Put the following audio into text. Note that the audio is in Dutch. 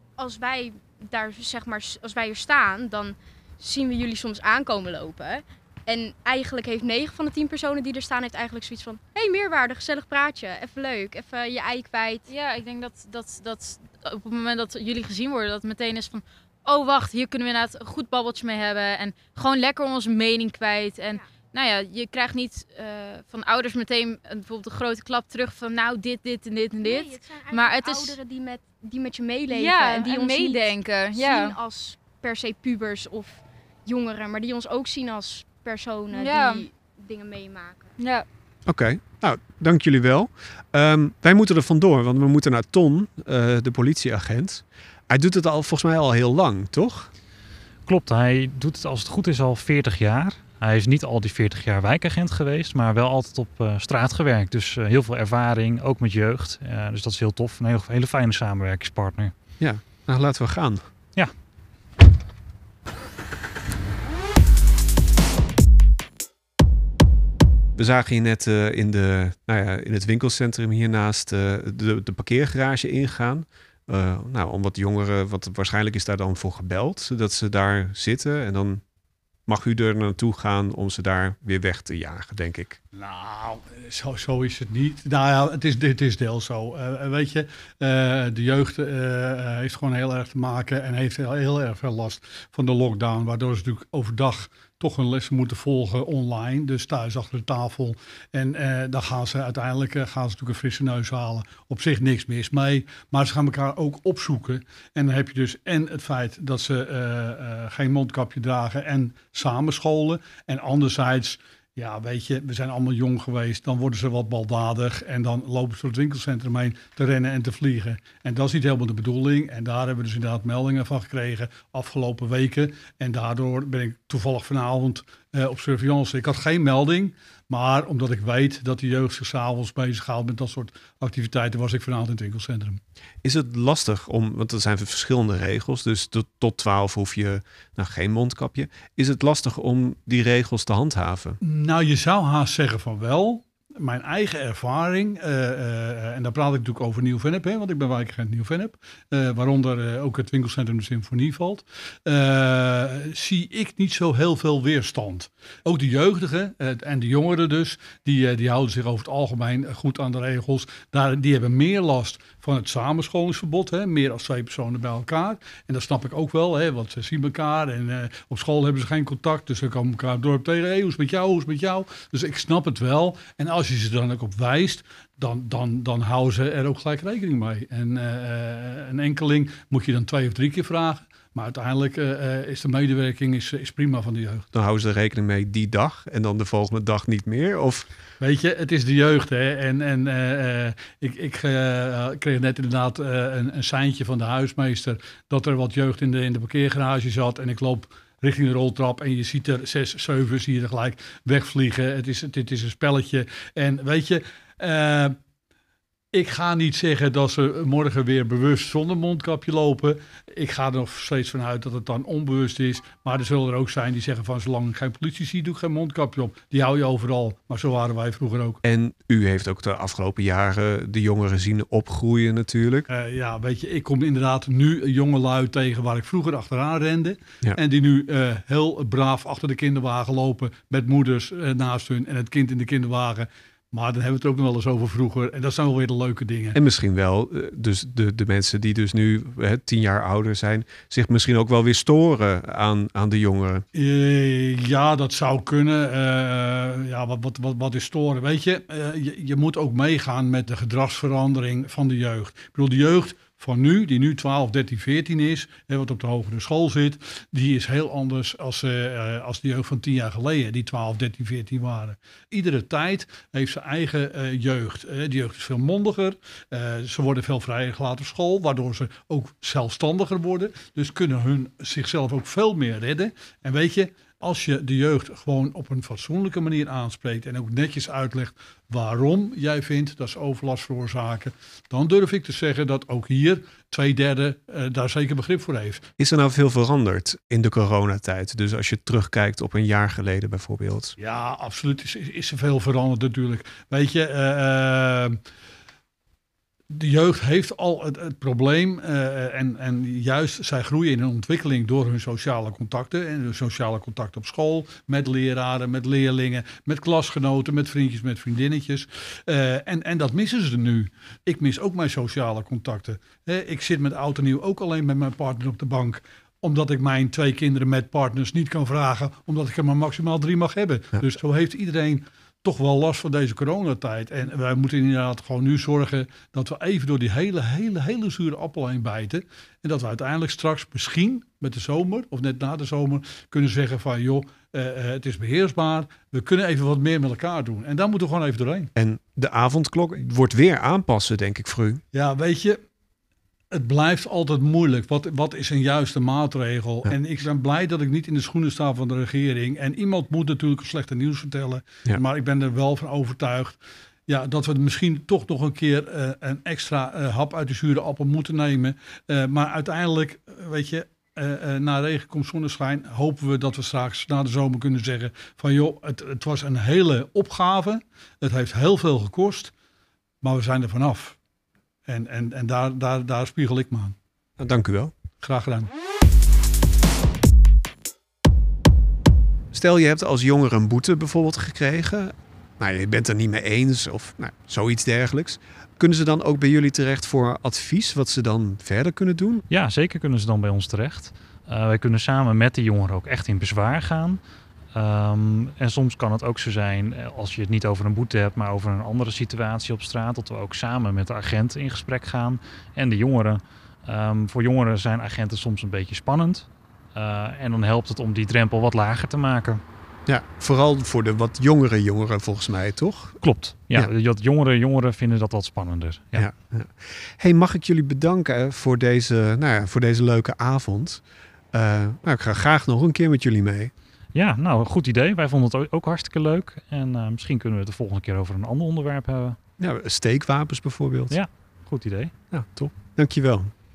Als wij daar, zeg maar, als wij er staan, dan zien we jullie soms aankomen lopen. En eigenlijk heeft 9 van de 10 personen die er staan, heeft eigenlijk zoiets van... Hé, hey, meerwaarde, gezellig praatje, even leuk, even je ei kwijt. Ja, ik denk dat, dat, dat op het moment dat jullie gezien worden, dat het meteen is van... Oh, wacht, hier kunnen we inderdaad een goed babbeltje mee hebben. En gewoon lekker onze mening kwijt. En nou ja, je krijgt niet eh, van ouders meteen een- bijvoorbeeld een grote klap terug van... Nou, dit, dit en dit en dit. Nee, het zijn maar het is... ouderen die met, die met je meeleven Ja, en die en ons niet meedenken, ja. zien als per se pubers of jongeren, maar die ons ook zien als personen Ja. die dingen meemaken. Ja. Oké, nou, dank jullie wel. Ehm, wij moeten er vandoor, want we moeten naar Ton, eh, de politieagent. Hij doet het al volgens mij al heel lang, toch? Klopt, hij doet het als het goed is al 40 jaar. Hij is niet al die 40 jaar wijkagent geweest, maar wel altijd op eh, straat gewerkt. Dus eh, heel veel ervaring, ook met jeugd. Eh, dus dat is heel tof. Een hele, hele fijne samenwerkingspartner. Ja, nou laten we gaan. Ja. We zagen je net in, de, nou ja, in het winkelcentrum hiernaast de, de parkeergarage ingaan. Nou, om wat jongeren, wat waarschijnlijk is daar dan voor gebeld, zodat ze daar zitten. En dan mag u er naartoe gaan om ze daar weer weg te jagen, denk ik. Nou, zo, zo is het niet. Nou ja, het is, dit is deels zo. Eh, weet je, eh, de jeugd eh, eh, heeft gewoon heel erg te maken en heeft heel, heel erg veel last van de lockdown. Waardoor ze natuurlijk overdag toch hun lessen moeten volgen online. Dus thuis achter de tafel. En eh, dan gaan ze uiteindelijk eh, gaan ze natuurlijk een frisse neus halen. Op zich niks mis mee. Maar ze gaan elkaar ook opzoeken. En dan heb je dus en het feit dat ze eh, geen mondkapje dragen en samenscholen. En anderzijds ja, weet je, we zijn allemaal jong geweest. Dan worden ze wat baldadig. En dan lopen ze door het winkelcentrum heen te rennen en te vliegen. En dat is niet helemaal de bedoeling. En daar hebben we dus inderdaad meldingen van gekregen afgelopen weken. En daardoor ben ik toevallig vanavond eh, op surveillance. Ik had geen melding. Maar omdat ik weet dat de jeugd zich s'avonds bezighoudt met dat soort activiteiten, was ik vanavond in het winkelcentrum. Is het lastig om, want er zijn verschillende regels, dus tot, tot 12 hoef je nou, geen mondkapje. Is het lastig om die regels te handhaven? Nou, je zou haast zeggen van wel. Mijn eigen ervaring, eh, eh, en daar praat ik natuurlijk over Nieuw-Vennep, want ik ben wijkagent Nieuw-Vennep, eh, waaronder ook het winkelcentrum de Symfonie valt, zie ik niet zo heel veel weerstand. Ook de jeugdigen en de jongeren dus, die, die houden zich over het algemeen goed aan de regels. Daar, die hebben meer last van het samenscholingsverbod, hè, meer dan twee personen bij elkaar. En dat snap ik ook wel, hè, want ze zien elkaar en eh, op school hebben ze geen contact, dus ze komen elkaar door dorp tegen, hoe is het met jou, hoe is het met jou? Dus ik snap het wel. En als je ze dan ook op wijst, dan, dan, dan houden ze er ook gelijk rekening mee. En eh, eh, een enkeling moet je dan twee of drie keer vragen. Maar uiteindelijk eh, eh, is de medewerking is, is prima van de jeugd. Dan houden ze er rekening mee die dag en dan de volgende dag niet meer? Of Weet je, het is de jeugd. Hè? En, en eh, ik, ik kreeg net inderdaad een, een seintje van de huismeester dat er wat jeugd in de, in de parkeergarage zat. En ik loop richting de roltrap en je ziet er zes, zeven zie je er gelijk wegvliegen. Het is, dit is een spelletje. En weet je, ik ga niet zeggen dat ze morgen weer bewust zonder mondkapje lopen. Ik ga er nog steeds vanuit dat het dan onbewust is. Maar er zullen er ook zijn die zeggen van zolang ik geen politie zie, doe ik geen mondkapje op. Die hou je overal. Maar zo waren wij vroeger ook. En u heeft ook de afgelopen jaren de jongeren zien opgroeien natuurlijk. Eh, ja, weet je, ik kom inderdaad nu jonge lui tegen waar ik vroeger achteraan rende. Ja. En die nu eh, heel braaf achter de kinderwagen lopen met moeders eh, naast hun en het kind in de kinderwagen. Maar dan hebben we het ook nog wel eens over vroeger. En dat zijn wel weer de leuke dingen. En misschien wel, eh, dus de, de mensen die dus nu hè, tien jaar ouder zijn, zich misschien ook wel weer storen aan, aan de jongeren. Eh, ja, dat zou kunnen. Eh, ja, wat, wat, wat, wat is storen? Weet je, je, je moet ook meegaan met de gedragsverandering van de jeugd. Ik bedoel, de jeugd van nu, die nu 12, 13, 14 is, wat op de hogere school zit, die is heel anders als, eh, eh, als de jeugd van 10 jaar geleden, die 12, 13, 14 waren. Iedere tijd heeft zijn eigen eh, jeugd. Die jeugd is veel mondiger, ze worden veel vrijer gelaten op school, waardoor ze ook zelfstandiger worden. Dus kunnen hun zichzelf ook veel meer redden. En weet je, als je de jeugd gewoon op een fatsoenlijke manier aanspreekt en ook netjes uitlegt waarom jij vindt dat ze overlast veroorzaken, dan durf ik te zeggen dat ook hier twee derde uh, daar zeker begrip voor heeft. Is er nou veel veranderd in de coronatijd? Dus als je terugkijkt op een jaar geleden bijvoorbeeld. Ja, absoluut is, is er veel veranderd natuurlijk. Weet je, uh, de jeugd heeft al het, het probleem uh, en, en juist zij groeien in een ontwikkeling door hun sociale contacten en hun sociale contacten op school, met leraren, met leerlingen, met klasgenoten, met vriendjes, met vriendinnetjes. Uh, en, en dat missen ze nu. Ik mis ook mijn sociale contacten. Uh, ik zit met oud en nieuw ook alleen met mijn partner op de bank omdat ik mijn twee kinderen met partners niet kan vragen, omdat ik er maar maximaal drie mag hebben. Ja. Dus zo heeft iedereen toch wel last van deze coronatijd. En wij moeten inderdaad gewoon nu zorgen dat we even door die hele, hele, hele zure appel heen bijten. En dat we uiteindelijk straks misschien met de zomer of net na de zomer kunnen zeggen van joh, uh, het is beheersbaar. We kunnen even wat meer met elkaar doen. En daar moeten we gewoon even doorheen. En de avondklok wordt weer aanpassen, denk ik, voor u. Ja, weet je, het blijft altijd moeilijk. Wat, wat is een juiste maatregel? Ja. En ik ben blij dat ik niet in de schoenen sta van de regering. En iemand moet natuurlijk slechte nieuws vertellen. Ja. Maar ik ben er wel van overtuigd. Ja, dat we misschien toch nog een keer uh, een extra uh, hap uit de zure appel moeten nemen. Uh, maar uiteindelijk, weet je, na regen komt zonneschijn. Hopen we dat we straks na de zomer kunnen zeggen: van joh, het, het was een hele opgave. Het heeft heel veel gekost. Maar we zijn er vanaf. En, en, en daar, daar, daar spiegel ik me aan. Nou, dank u wel. Graag gedaan. Stel je hebt als jongere een boete bijvoorbeeld gekregen. Nou, je bent er niet mee eens of nou, zoiets dergelijks. Kunnen ze dan ook bij jullie terecht voor advies wat ze dan verder kunnen doen? Ja, zeker kunnen ze dan bij ons terecht. Uh, wij kunnen samen met de jongeren ook echt in bezwaar gaan. Um, en soms kan het ook zo zijn, als je het niet over een boete hebt, maar over een andere situatie op straat, dat we ook samen met de agent in gesprek gaan en de jongeren. Um, voor jongeren zijn agenten soms een beetje spannend. Uh, en dan helpt het om die drempel wat lager te maken. Ja, vooral voor de wat jongere jongeren volgens mij, toch? Klopt. Ja, ja. dat jongere jongeren vinden dat wat spannender. Ja. Hey, mag ik jullie bedanken voor deze, nou ja, voor deze leuke avond? Uh, nou, ik ga graag nog een keer met jullie mee. Ja, nou, goed idee. Wij vonden het ook hartstikke leuk. En uh, misschien kunnen we het de volgende keer over een ander onderwerp hebben. Ja, steekwapens bijvoorbeeld. Ja, goed idee. Ja, top. Dankjewel.